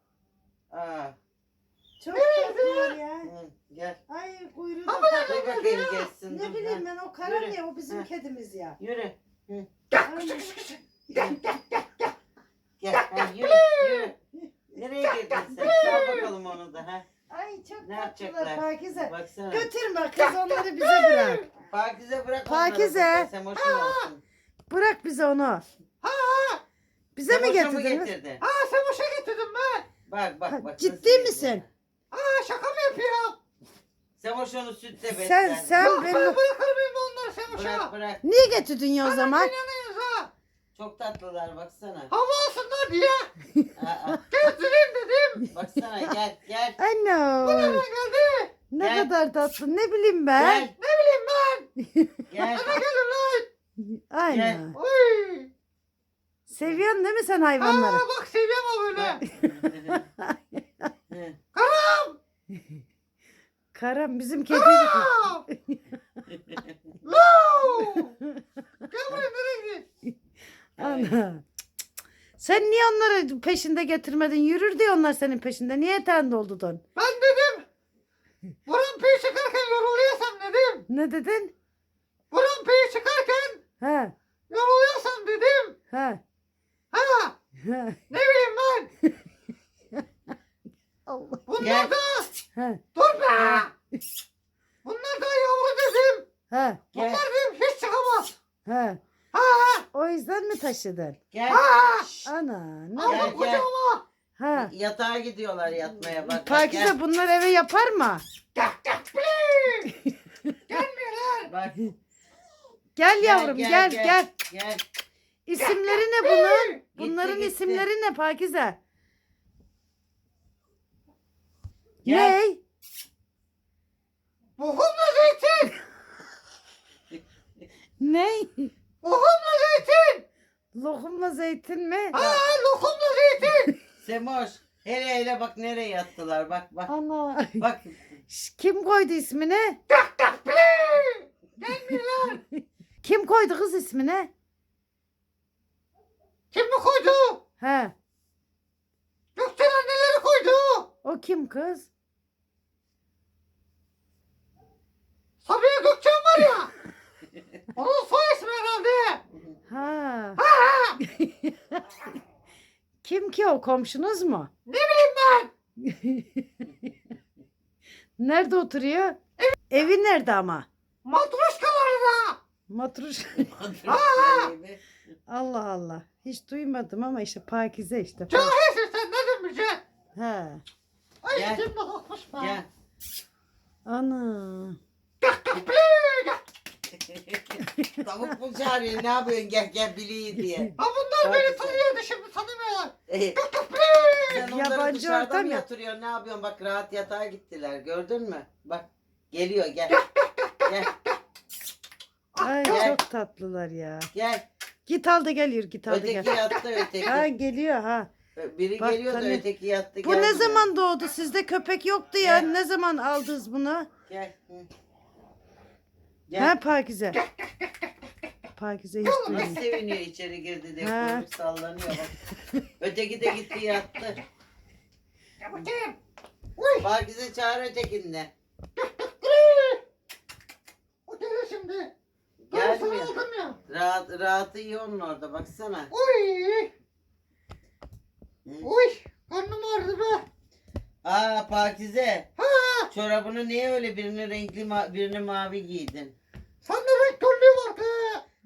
Aa, Çok tatlılar ya. hı, gel. Ay kuyruğu da Ama tatlı. Dur bakayım geçsin. Ne dur, bileyim ben o karam Yürü. ya o bizim Ha. kedimiz ya. Yürü. Ana. Gel. Gel. Ha, yürü. Yürü. Nereye girdin sen? Sor bakalım onu da ha. Ay çok Ne tatlılar yapacaklar? Pakize. Baksana. Götürme kız onları bize bırak. Pakize bırak Pakize. onları. Sen olsun. Bırak bize onu. Ha ha. Bize mi Sen hoşa mı getirdin? getirdin? Ha savaşa getirdim ben. Bak bak Ha, bak. ciddi nasıl misin? yapıyor. Yapıyor? Semoş onu sütle. Sen sen ben benim... bırakır mıyım onları savaşa? Bırak bırak. Niye getirdin ya o zaman? İnanıyoruz ha. Çok tatlılar baksana. Hava alsınlar diye. Aa, Gezdireyim dedim. baksana gel gel. Ano. Nereden geldi? Ne Gel. kadar tatlı. Ne bileyim ben. Gel. Ne bileyim ben. Gel. Bana gelin lan. Aynen. Oy. Seviyorsun değil mi sen hayvanları? Aa bak seviyorum ha böyle. Karam. Karam bizim kedi. Gel buraya nereye gidiyorsun? Ana. Sen niye onları peşinde getirmedin? Yürür diye onlar senin peşinde. Niye eteğinde oldun? Ben dedim. Buranın peşi çıkarken Ne dedin? Bu rampayı çıkarken He. yoruluyorsun dedim. He. Ha ne bileyim ben. Allah. Bunlar Gel. da He. dur be. Bunlar da yavru dedim. He. Gel. Bunlar dedim hiç çıkamaz. He. Ha O yüzden mi taşıdın? Gel. ha. Ana. Ne? Gel, Aldım gel. kucağıma. Ha. Yatağa gidiyorlar yatmaya bak. bak, Pakize gel. bunlar eve yapar mı? Gel gel. Plii. Gelmiyorlar. Bak Gel Gel, yavrum gel, gel gel. gel. gel. İsimleri ne bunun? Plii. Bunların gitti. isimleri ne Pakize? Gel. Ne? Buhumla zeytin. Ne? Buhumla zeytin. Lokumla zeytin mi? Ha lokumla zeytin. Semoş. Hele hele bak nereye yattılar bak bak. Ana. Bak Şş, Kim koydu ismini? Gel gel. Plii. Gelmiyorlar. Kim koydu kız ismini? Kim mi koydu? He. Gökçen anneleri koydu. O kim kız? Sabiha Gökçen var ya. Onun soy ismi herhalde. Ha. Ha. Kim ki o komşunuz mu? Ne bileyim ben. Nerede oturuyor? Evi nerede ama? Matruşkalarda. Matruş. Baby. Allah Allah. Hiç duymadım ama işte Pakize işte. Cahilsin sen ne demeyeceksin? He. Ay Gel. de kokmuş be. Gel. Ana. Tavuk mu çağırıyor ne yapıyorsun gel gel bileyim diye. Ha bunlar beni Bak. tanıyordu şimdi tanımıyorlar. Eh, Sen onları Yabancı dışarıda ortam mı ya. yatırıyorsun ne yapıyorsun bak rahat yatağa gittiler gördün mü? Bak geliyor gel. gel Ay Gel. çok tatlılar ya. gel. Git al da gel yürü git al da Öteki gel. yattı öteki. Ha geliyor ha. Biri Bak, geliyor da hani- öteki yattı. Bu ne gelmiyor. zaman doğdu? Sizde köpek yoktu ya. Ne zaman aldınız bunu? Gel. Hı. Gel. Ha Pakize. Pakize hiç Nasıl duymuyor. seviniyor içeri girdi diye Ha. kuyruk sallanıyor bak. Öteki de gitti yattı. Ya bakayım. Uy. Pakize çağır ötekinde. O gelir şimdi. Ben sana Gelmiyor. Rahat, rahatı iyi onun orada baksana. Uy. Hı. Uy. Karnım ağrıdı be. Aa Pakize. Ha. Çorabını niye öyle birini renkli ma- birini mavi giydin? Sende renk körlüğü vardı.